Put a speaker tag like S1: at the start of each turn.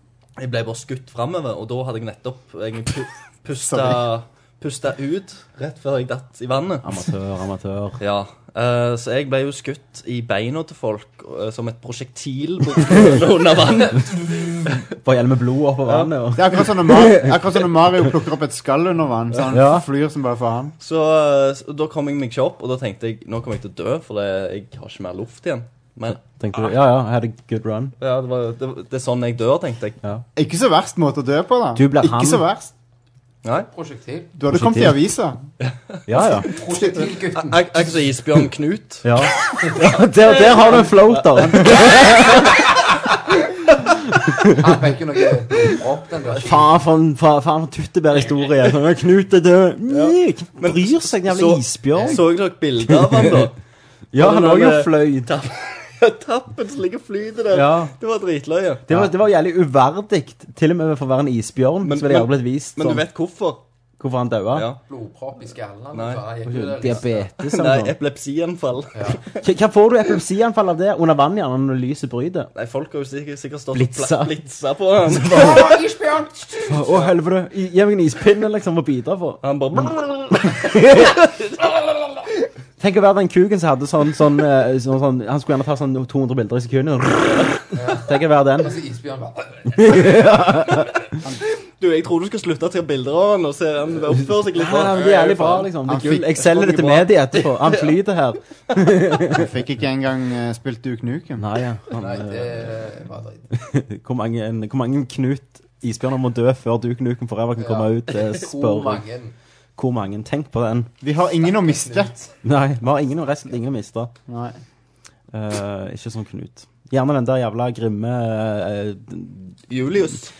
S1: jeg ble bare skutt framover, og da hadde jeg nettopp egentlig pu pusta, pusta ut rett før jeg datt i vannet.
S2: Amatør, amatør.
S1: Ja, eh, Så jeg ble jo skutt i beina til folk eh, som et prosjektil borte under vannet.
S2: Bare gjeld med blod oppå vannet. Og...
S3: Det er akkurat som når Mario, akkurat som når Mario plukker opp et skall under vann, så han
S2: Ja.
S3: flyr som bare faen.
S1: Så, eh, så da kom jeg meg ikke opp, og da tenkte jeg nå kommer jeg til å dø, for det, jeg har ikke mer luft igjen. Men
S2: Tenkte du, ja ja, had a good run.
S1: ja, det, var, det, det er sånn jeg dør, tenkte jeg.
S3: Ikke så verst måte å dø på, da.
S2: Du ble
S3: Ikke
S2: han.
S3: så verst.
S1: Nei?
S4: Prosjektil.
S3: Du hadde kommet i avisa.
S2: Ja ja.
S4: Prosjektilgutten.
S1: Jeg, jeg er ikke så isbjørn Knut.
S2: ja. der, der har du en floater.
S4: Han fikk jo noe opp den der.
S2: Faen for en fa- faen for en tuttebærhistorie. Sånn, Knut er død. Nei, Hvem bryr seg, den jævla
S1: så-
S2: isbjørn?
S1: Så jeg dere bilder av han da?
S2: Ja, han
S1: så-
S2: òg jo fløyt.
S1: Tappen som ligger og flyter der.
S2: Ja.
S1: Det var dritløye.
S2: Det var, det var jævlig uverdig, til og med for å være en isbjørn.
S1: Men-
S2: så ville jeg
S1: men-
S2: blitt vist
S1: Men du
S2: sånn,
S1: vet hvorfor?
S2: hvorfor han daua.
S1: Ja.
S4: Blodpropp i skallen.
S1: Nei.
S4: Så han gikk jo der, liksom.
S2: Diabetes
S1: Nei,
S2: eller noe.
S1: epilepsianfall.
S2: Hva- Hva får du epilepsianfall av det? Under vann, gjerne, når lyset bryter?
S1: Nei, folk har jo sikkert, sikkert stått
S2: Blitza.
S1: og pla- blitza på han.
S2: Å, å, helvete. Gi gi meg en ispinne, liksom, å bidra for.
S1: Han bare
S2: Tenk å være den kuken som hadde sånn, sånn, eh, sånn, sånn Han skulle gjerne ta sånn 200 bilder i sekundet. Tenk å være den.
S4: Og så isbjørn bare
S1: Du, jeg tror du skal slutte å ta bilder av han og se han oppføre seg litt
S2: Ja, men det er jævlig bra, liksom. Det
S3: Han
S2: er gull.
S3: fikk-
S2: Jeg selger det til mediet etterpå. Han flyter her.
S3: Jeg fikk ikke engang eh, spilt Duke Nukem.
S2: Nei, han,
S4: Nei, det
S2: eh,
S4: var dritt.
S2: hvor, mange, hvor mange Knut Isbjørner må dø før Duke Nukem Forever kan komme
S4: Ja.
S2: ut? eh,
S4: Hvor
S2: Spør
S4: mange
S2: hvor mange. Tenk på den.
S3: Vi har ingen å miste.
S2: Nei, vi har ingen og resten ingen å miste.
S3: Nei.
S2: Eh, ikke som Knut. Gjerne den der jævla grimme eh,
S1: Julius.